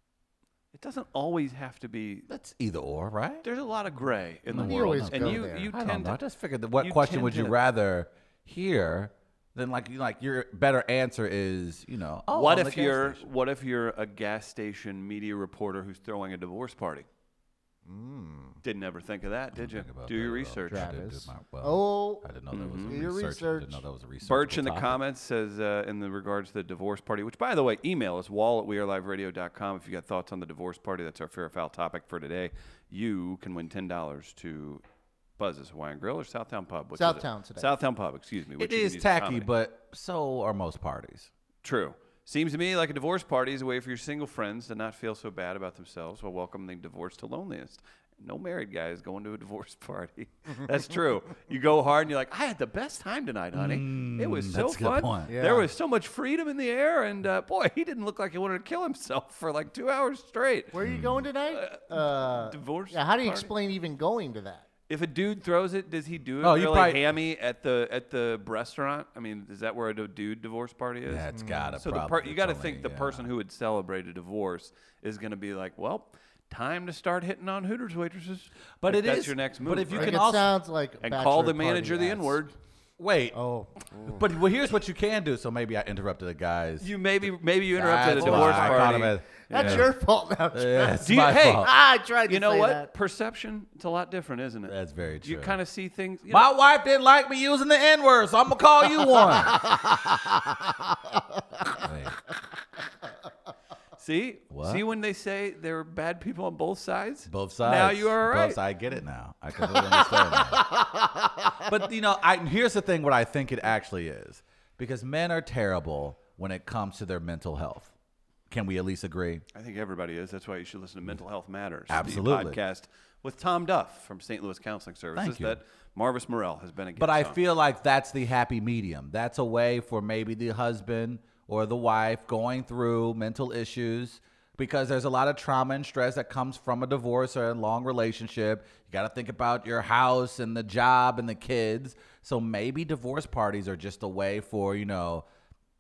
It doesn't always have to be. that's either or right There's a lot of gray in the We world, always and go you there. you I tend don't know. I to just figured that what you question tend would you to- rather hear Then like you like your better answer is you know oh, what I'm if the gas you're station. what if you're a gas station media reporter who's throwing a divorce party? Didn't ever think of that, did you? Think about Do your that. research. Mm-hmm. Well, I did do Travis. my- well, Oh, I didn't know that was Do your a research. I research. didn't know that was a research. Birch in the comments says, uh, in the regards to the divorce party, which, by the way, email us wall at weareliveradio.com if you got thoughts on the divorce party. That's our fair or foul topic for today. You can win ten dollars to Buzz's Hawaiian Grill or Southtown Pub. Which is it? Southtown today. Southtown Pub, excuse me. It which you can is use to tacky, accommodate. but so are most parties. True. Seems to me like a divorce party is a way for your single friends to not feel so bad about themselves while welcoming divorce to loneliness. No married guy is going to a divorce party. That's true. You go hard and you're like, I had the best time tonight, honey. it was so Mm, that's a good fun. point. Yeah. There was so much freedom in the air, and uh, boy, he didn't look like he wanted to kill himself for like two hours straight. Where are you going tonight? Uh, divorce Yeah, how do you party. explain even going to that? If a dude throws it, does he do it Oh, you really probably- hammy at the at the restaurant? I mean, is that where a dude divorce party is? That's gotta. Mm. So the part probably- you got to it's think only- the yeah. person who would celebrate a divorce is going to be like, well, time to start hitting on Hooters waitresses. But if it that's is- your next but move. if you right? Like can it also- sounds like and call bachelor the manager the party-esque. N word, Wait, Oh, but well, here's what you can do. So maybe I interrupted the guys. you maybe maybe you interrupted That's a divorce why I caught party. him at- that's Yeah. your fault now. Yeah, Travis. it's Do you- my hey, fault. Ah, I tried to you know say what? that. Perception, it's a lot different, isn't it? That's very true. You kind of see things. you My wife didn't like me using the N word, so I'm gonna call you one. Wait, know, see, What? see when they say there are bad people on both sides. both sides. Now you are all right. Both sides, I get it now. I completely understand. now. But you know, I, here's the thing: what I think it actually is, because men are terrible when it comes to their mental health. Can we at least agree? I think everybody is. That's why you should listen to Mental Health Matters, the Absolutely. podcast with Tom Duff from St. Louis Counseling Services you. that Marvis Morell has been a guest But I on. feel like that's the happy medium. That's a way for maybe the husband or the wife going through mental issues because there's a lot of trauma and stress that comes from a divorce or a long relationship. You got to think about your house and the job and the kids. So maybe divorce parties are just a way for, you know,